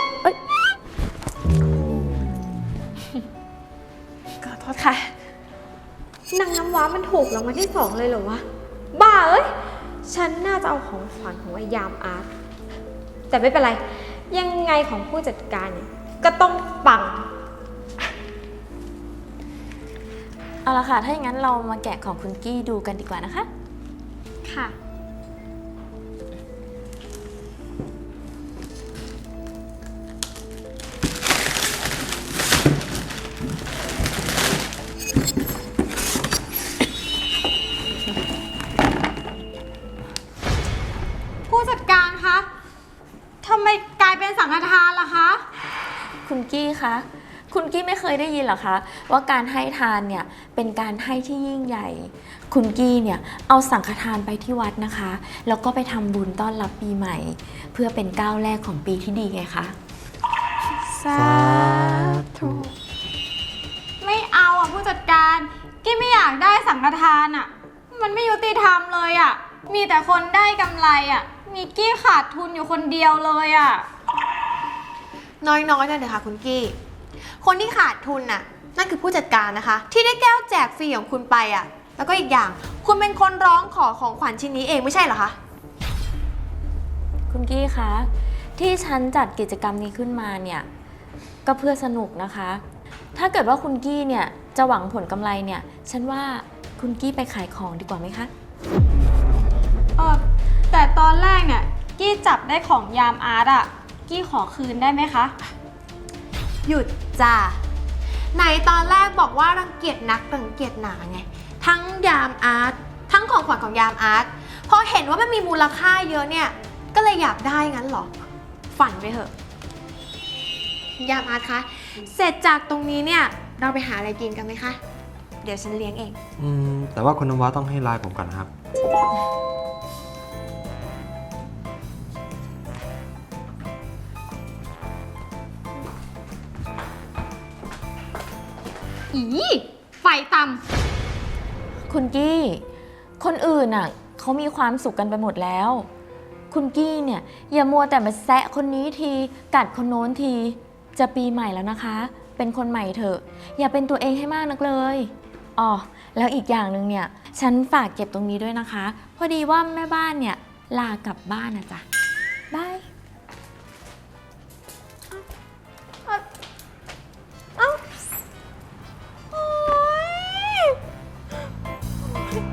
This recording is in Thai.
เลยเหรอวะ บ้าเอ้ย ฉันน่าจะเอาของขวัญของไอ้ยามอาร์ต แต่ไม่เป็นไร ยังไงของผู้จัดการเนี่ยก็ต้องปัง เอาเอาละค่ะ ถ้าอย่างนั้นเรามาแกะของคุณกี้ดูกันดีกว่านะคะ ค่ะ เคยได้ยินเหรอคะว่าการให้ทานเนี่ยเป็นการให้ที่ยิ่งใหญ่ คุณกี้เนี่ยเอาสังฆทานไปที่วัดนะคะ แล้วก็ไปทำบุญต้อนรับปีใหม่ เพื่อเป็นก้าวแรกของปีที่ดีไงคะสาธุไม่เอาอะผู้จัดการกี้ไม่อยากได้สังฆทานอะ มันไม่ยุติธรรมเลยอะ มีแต่คนได้กำไรอะ มีกี้ขาดทุนอยู่คนเดียวเลยอะ น้อยๆหน่อยเถอะค่ะคุณกี้ คนที่ขาดทุนน่ะนั่นคือผู้จัดการนะคะ ที่ได้แก้วแจกฟรีของคุณไปอะ แล้วก็อีกอย่าง คุณเป็นคนร้องขอของขวัญชิ้นนี้เองไม่ใช่เหรอคะ คุณกี้คะที่ฉันจัดกิจกรรมนี้ขึ้นมาเนี่ยก็เพื่อสนุกนะคะ ถ้าเกิดว่าคุณกี้เนี่ยจะหวังผลกำไรเนี่ย ฉันว่าคุณกี้ไปขายของดีกว่าไหมคะ เออแต่ตอนแรกเนี่ย กี้จับได้ของยามอาร์ตอะกี้ขอคืนได้ไหมคะ หยุดจ้าไหนตอนแรกบอกว่ารังเกียจนักรังเกียจหนาไง ทั้งยามอาร์ตทั้งของขวัญของยามอาร์ตพอเห็นว่ามันมีมูลค่าเยอะเนี่ย ก็เลยอยากได้งั้นเหรอ ฝันไปเถอะ ยามอาร์ตคะ เสร็จจากตรงนี้เนี่ย เราไปหาอะไรกินกันไหมคะ เดี๋ยวฉันเลี้ยงเอง อืมแต่ว่าคุณนวัดต้องให้ไลน์ผมก่อนนะครับ อีไฟต่คุณกี้ คนอื่นน่ะเขามีความสุขกันไปหมดแล้ว คุณกี้เนี่ยอย่ามัวแต่มาแซะคนนี้ทีกัดคนโน้นทีจะปีใหม่แล้วนะคะ เป็นคนใหม่เถอะ อย่าเป็นตัวเองให้มากนักเลยอ๋อแล้วอีกอย่างหนึ่งเนี่ย ฉันฝากเก็บตรงนี้ด้วยนะคะ พอดีว่าแม่บ้านเนี่ยลากลับบ้านนะจ๊ะ